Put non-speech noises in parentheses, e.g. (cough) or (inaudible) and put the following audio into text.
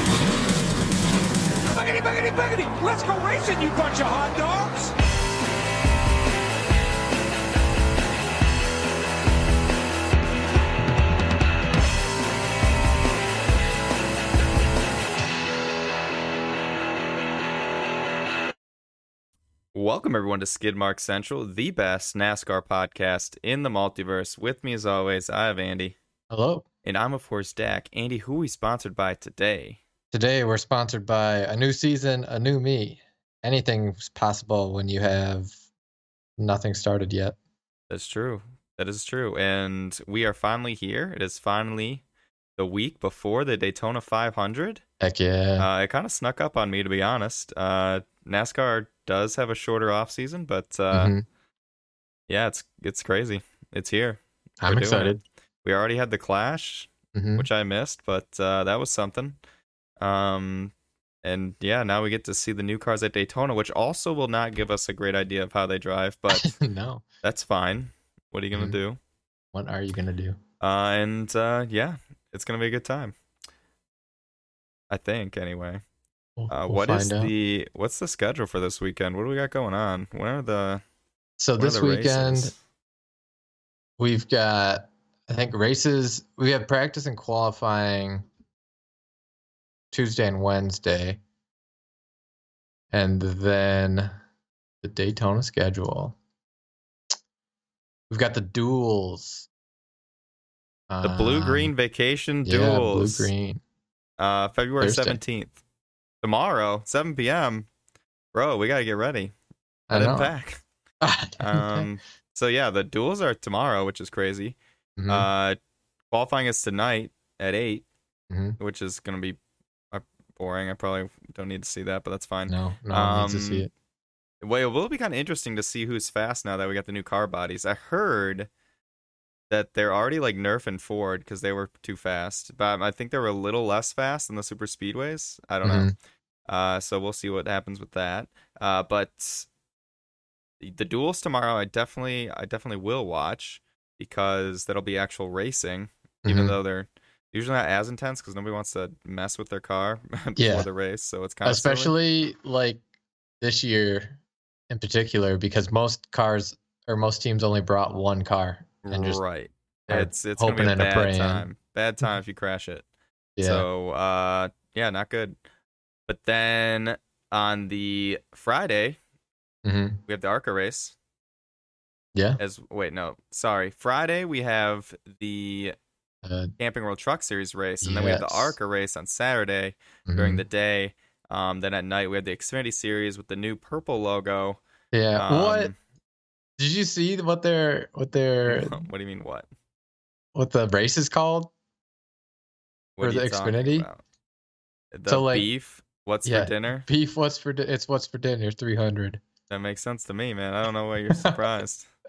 listen, you bunch of hot dogs. Welcome, everyone, to Skidmark Central, the best NASCAR podcast in the multiverse. With me, as always, I have Andy. Hello. And I'm, of course, Dak. Andy, who are we sponsored by today? Today we're sponsored by a new season, a new me. Anything's possible when you have nothing started yet. That's true. That is true. And we are finally here. It is finally the week before the Daytona 500. Heck yeah. Uh, it kind of snuck up on me, to be honest. Uh, NASCAR does have a shorter off season, but uh, Mhm. yeah, it's it's crazy. It's here. I'm we're doing it. excited. We already had the Clash. Mhm. which I missed, but uh, that was something. Um, and yeah, now we get to see the new cars at Daytona, which also will not give us a great idea of how they drive, (laughs) but no. that's fine. What are you gonna Mhm. do? What are you gonna do? Uh, and uh, yeah, it's gonna be a good time. I think anyway. We'll, Uh, we'll what is find out. the what's the schedule for this weekend? What do we got going on? When are the so when are this the weekend races? we've got I think races we have practice and qualifying Tuesday and Wednesday. And then the Daytona schedule. We've got the duels. the blue green Um, vacation Yeah, duels. blue green. Uh, February Thursday. seventeenth, tomorrow, seven p.m. Bro, we gotta get ready. I, didn't know. pack. (laughs) I didn't pack. Um, so yeah, the duels are tomorrow, which is crazy. Mhm. Uh, qualifying is tonight at 8 Mhm. which is gonna be uh, boring. I probably don't need to see that, but that's fine. no, no one needs to see um, it. Well, it will be kind of interesting to see who's fast now that we got the new car bodies. I heard that they're already like nerfing Ford because they were too fast, but I think they were a little less fast than the super speedways. I don't know. Mm-hmm. Uh, so we'll see what happens with that. Uh, but the duels tomorrow, I definitely, I definitely will watch because that'll be actual racing, even Mhm. though they're usually not as intense because nobody wants to mess with their car (laughs) before Yeah. the race. So it's kind of especially like this year in particular because most cars or most teams only brought one car and just right. are It's it's gonna be a hoping and a bad praying. time. Bad time if you crash it. yeah So uh yeah, not good. But then on the Friday, Mhm. we have the ARCA race. yeah As wait, no, sorry. Friday we have the uh, Camping World Truck Series race, and then we have the Yes. ARCA race on Saturday mm-hmm. during the day. Um, then at night we have the Xfinity Series with the new purple logo. mhm. yeah what Um, did you see what their what their (laughs) What do you mean? What? what the race is called What For are you the talking Xfinity? about? The So, like- beef. What's Yeah. for dinner? beef what's for di- it's what's for dinner 300 That makes sense to me, man. I don't know why (laughs) you're surprised.